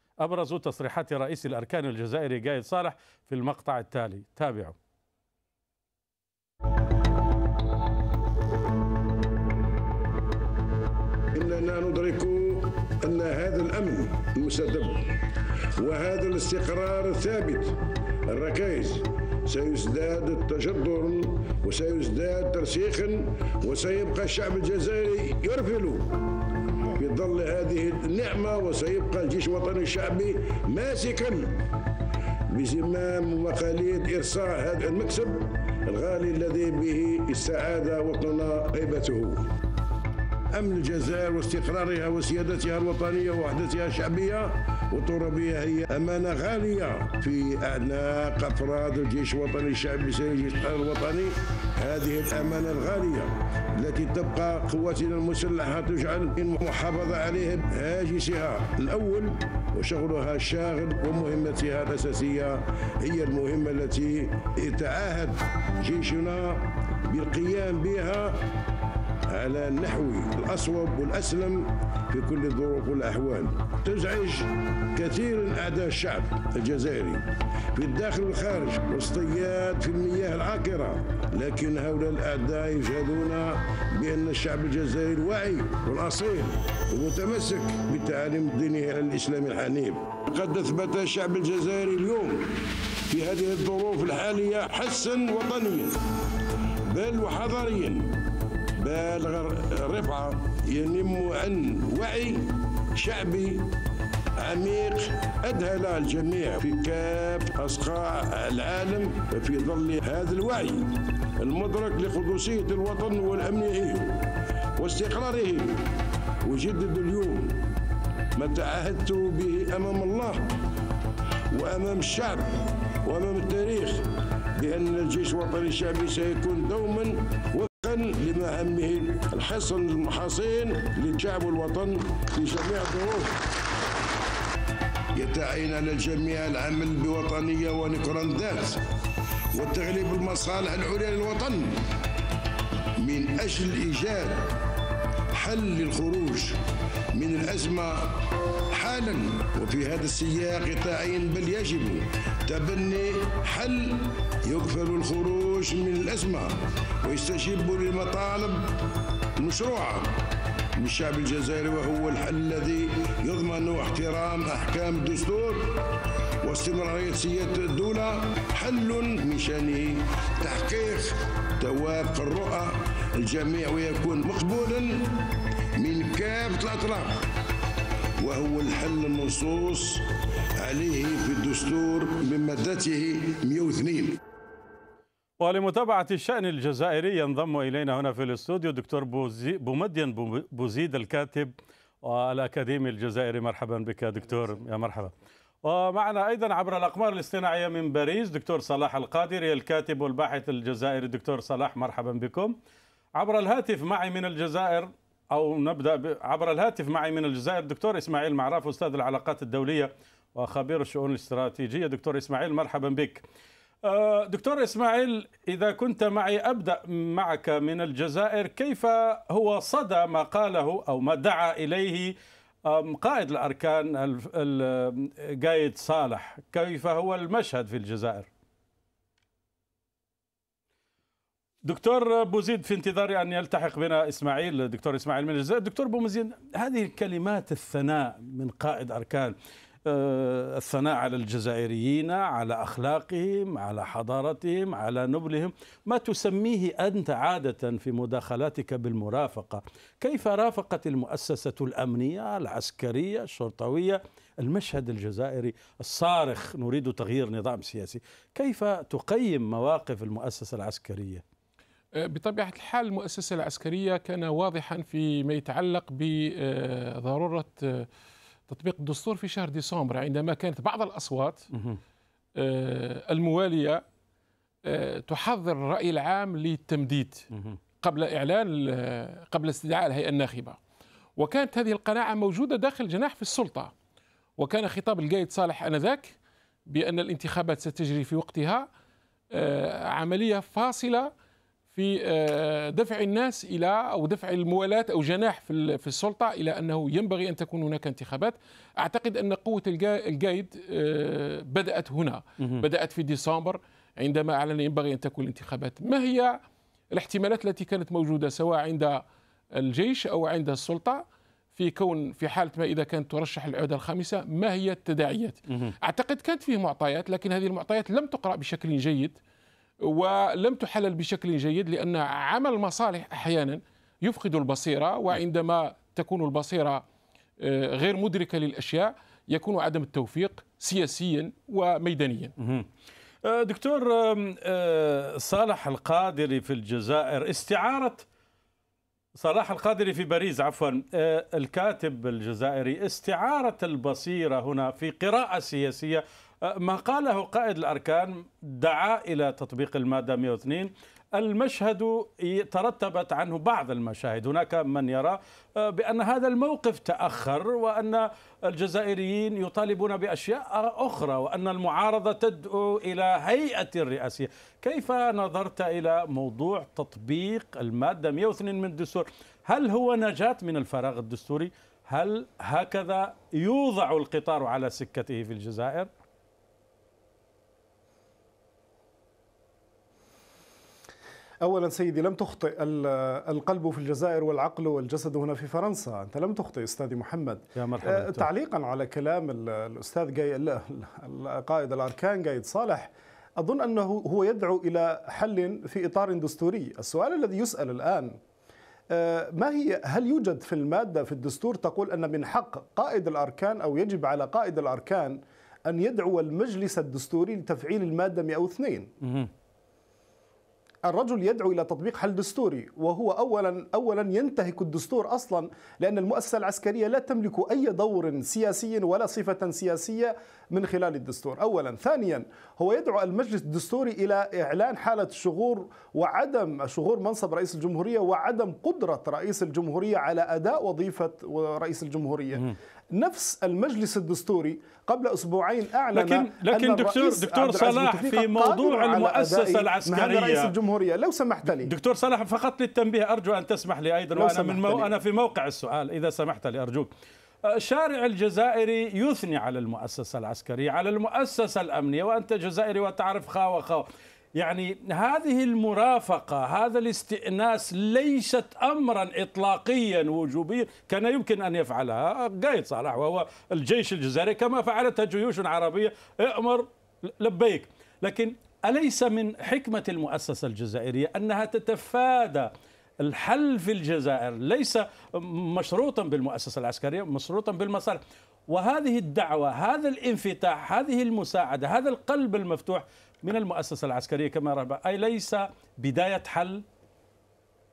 أبرز تصريحات رئيس الأركان الجزائري قايد صالح في المقطع التالي. تابعوا. إننا ندرك أن هذا الأمن المستدب وهذا الاستقرار الثابت الركائز سيزداد تجذرا وسيزداد ترسيخا وسيبقى الشعب الجزائري يرفل. ظل هذه النعمة وسيبقى الجيش الوطني الشعبي ماسكا بزمام ومقاليد إرصاع هذا المكسب الغالي الذي به استعاد وطننا هيبته. أمن الجزائر واستقرارها وسيادتها الوطنية ووحدتها الشعبية وترابية هي أمانة غالية في أعناق أفراد الجيش الوطني الشعبي الجيش الوطني. هذه الأمانة الغالية التي تبقى قواتنا المسلحة تجعل المحافظة عليها هاجسها الأول وشغلها الشاغل ومهمتها الأساسية هي المهمة التي يتعاهد جيشنا بالقيام بها على النحو الأصوب والأسلم في كل الظروف والأحوال. تزعج كثير أعداء الشعب الجزائري في الداخل والخارج واصطياد في المياه العاكرة لكن هؤلاء الأعداء يجهلون بأن الشعب الجزائري الواعي والأصيل المتمسك بتعاليم دينه الإسلامي الحنيف. قد أثبت الشعب الجزائري اليوم في هذه الظروف الحالية حسا وطنيا بل وحضاريا. بالغ الرفعة ينم عن وعي شعبي عميق أذهل الجميع في كافة أصقاع العالم في ظل هذا الوعي المدرك لقدسية الوطن والأمنه واستقراره وجدد اليوم ما تعهدت به أمام الله وأمام الشعب وأمام التاريخ بأن الجيش الوطني الشعبي سيكون دوما لمهامه الحصن المحاصين للشعب والوطن في جميع الظروف يتعين على الجميع العمل بوطنية ونكران ذات وتغليب المصالح العليا للوطن من أجل إيجاد حل للخروج من الأزمة حالا وفي هذا السياق يتعين بل يجب تبني حل يكفل الخروج من الأزمة ويستجيب للمطالب المشروعة من الشعب الجزائري وهو الحل الذي يضمن احترام أحكام الدستور واستمرارية سيادة الدولة. حل من شأنه تحقيق توافق الرؤى الجميع ويكون مقبولا من كافة الأطراف. وهو الحل المنصوص عليه في الدستور بمادته 102 ولمتابعة الشأن الجزائري ينضم إلينا هنا في الاستوديو الدكتور بومدين بوزيد الكاتب والأكاديمي الجزائري. مرحبا بك دكتور. يا مرحبا. ومعنا أيضا عبر الأقمار الاصطناعية من باريس دكتور صلاح القادري الكاتب والباحث الجزائري. دكتور صلاح مرحبا بكم. عبر الهاتف معي من الجزائر أو نبدأ عبر الهاتف معي من الجزائر دكتور إسماعيل معراف أستاذ العلاقات الدولية وخبير الشؤون الاستراتيجية. دكتور إسماعيل مرحبا بك. آه، دكتور إسماعيل إذا كنت معي أبدأ معك من الجزائر. كيف هو صدى ما قاله أو ما دعا إليه قائد الأركان قايد صالح؟ كيف هو المشهد في الجزائر؟ دكتور بوزيد في انتظار أن يلتحق بنا إسماعيل دكتور إسماعيل من الجزائر. دكتور بوزيد هذه كلمات الثناء من قائد أركان آه، الثناء على الجزائريين على أخلاقهم على حضارتهم على نبلهم. ما تسميه أنت عادة في مداخلاتك بالمرافقة؟ كيف رافقت المؤسسة الأمنية العسكرية الشرطوية المشهد الجزائري الصارخ نريد تغيير نظام سياسي؟ كيف تقيم مواقف المؤسسة العسكرية؟ بطبيعة الحال المؤسسة العسكرية كان واضحا فيما يتعلق بضرورة تطبيق الدستور في شهر ديسمبر عندما كانت بعض الأصوات آه، الموالية آه، تحضر الرأي العام للتمديد قبل إعلان قبل استدعاء الهيئة الناخبة. وكانت هذه القناعة موجودة داخل جناح في السلطة. وكان خطاب القايد صالح آنذاك بأن الانتخابات ستجري في وقتها آه، عملية فاصلة في آه، دفع الناس إلى أو دفع الموالاه أو جناح في في السلطة إلى أنه ينبغي أن تكون هناك انتخابات. أعتقد أن قوة القايد آه، بدأت هنا. بدأت في ديسمبر عندما أعلن ينبغي أن تكون الانتخابات. ما هي الاحتمالات التي كانت موجودة سواء عند الجيش أو عند السلطة في كون في حالة ما إذا كانت ترشح العهده الخامسة؟ ما هي التداعيات؟ أعتقد كانت فيه معطيات لكن هذه المعطيات لم تقرأ بشكل جيد. ولم تحلل بشكل جيد لأن عمل المصالح أحيانا يفقد البصيرة وعندما تكون البصيرة آه، غير مدركة للأشياء يكون عدم التوفيق سياسيا وميدانيا. آه، دكتور آه، صالح القادري في الجزائر استعارة صلاح القادري في باريس عفوا الكاتب الجزائري استعارة البصيرة هنا في قراءة سياسية ما قاله قائد الأركان دعا إلى تطبيق المادة 102 المشهد ترتبت عنه بعض المشاهد. هناك من يرى آه، بأن هذا الموقف تأخر وأن الجزائريين يطالبون بأشياء أخرى وأن المعارضة تدعو إلى هيئة الرئاسية. كيف نظرت إلى موضوع تطبيق المادة 102 من الدستور؟ هل هو نجاة من الفراغ الدستوري؟ هل هكذا يوضع القطار على سكته في الجزائر؟ اولا سيدي لم تخطئ القلب في الجزائر والعقل والجسد هنا في فرنسا. أنت لم تخطئ استاذي محمد. يا مرحبا آه، تعليقا على كلام الأستاذ جاي القائد الأركان قايد صالح أظن أنه هو يدعو إلى حل في إطار دستوري. السؤال الذي يسأل الآن آه، ما هي هل يوجد في المادة في الدستور تقول أن من حق قائد الأركان أو يجب على قائد الأركان أن يدعو المجلس الدستوري لتفعيل المادة 102 الرجل يدعو إلى تطبيق حل دستوري وهو اولا اولا ينتهك الدستور أصلا لأن المؤسسة العسكرية لا تملك أي دور سياسي ولا صفة سياسية من خلال الدستور. اولا. ثانيا هو يدعو المجلس الدستوري إلى إعلان حالة شغور وعدم شغور منصب رئيس الجمهورية وعدم قدرة رئيس الجمهورية على أداء وظيفة رئيس الجمهورية. نفس المجلس الدستوري قبل أسبوعين أعلن لكن لكن دكتور دكتور صلاح في موضوع المؤسسة العسكرية. رئيس الجمهورية لو سمحت لي. دكتور صلاح فقط للتنبيه أرجو أن تسمح لي أيضا وأنا من مو أنا في موقع السؤال إذا سمحت لي أرجوك. الشارع الجزائري يثني على المؤسسة العسكرية على المؤسسة الأمنية وأنت جزائري وتعرف خا وخا يعني هذه المرافقة هذا الاستئناس ليست أمرا إطلاقيا وجوبيا كان يمكن أن يفعلها قايد صالح وهو الجيش الجزائري. كما فعلتها جيوش عربية ائمر لبيك. لكن أليس من حكمة المؤسسة الجزائرية أنها تتفادى الحل في الجزائر؟ ليس مشروطا بالمؤسسة العسكرية مشروطا بالمصالح. وهذه الدعوة هذا الانفتاح هذه المساعدة هذا القلب المفتوح من المؤسسة العسكرية كما رأى. أي ليس بداية حل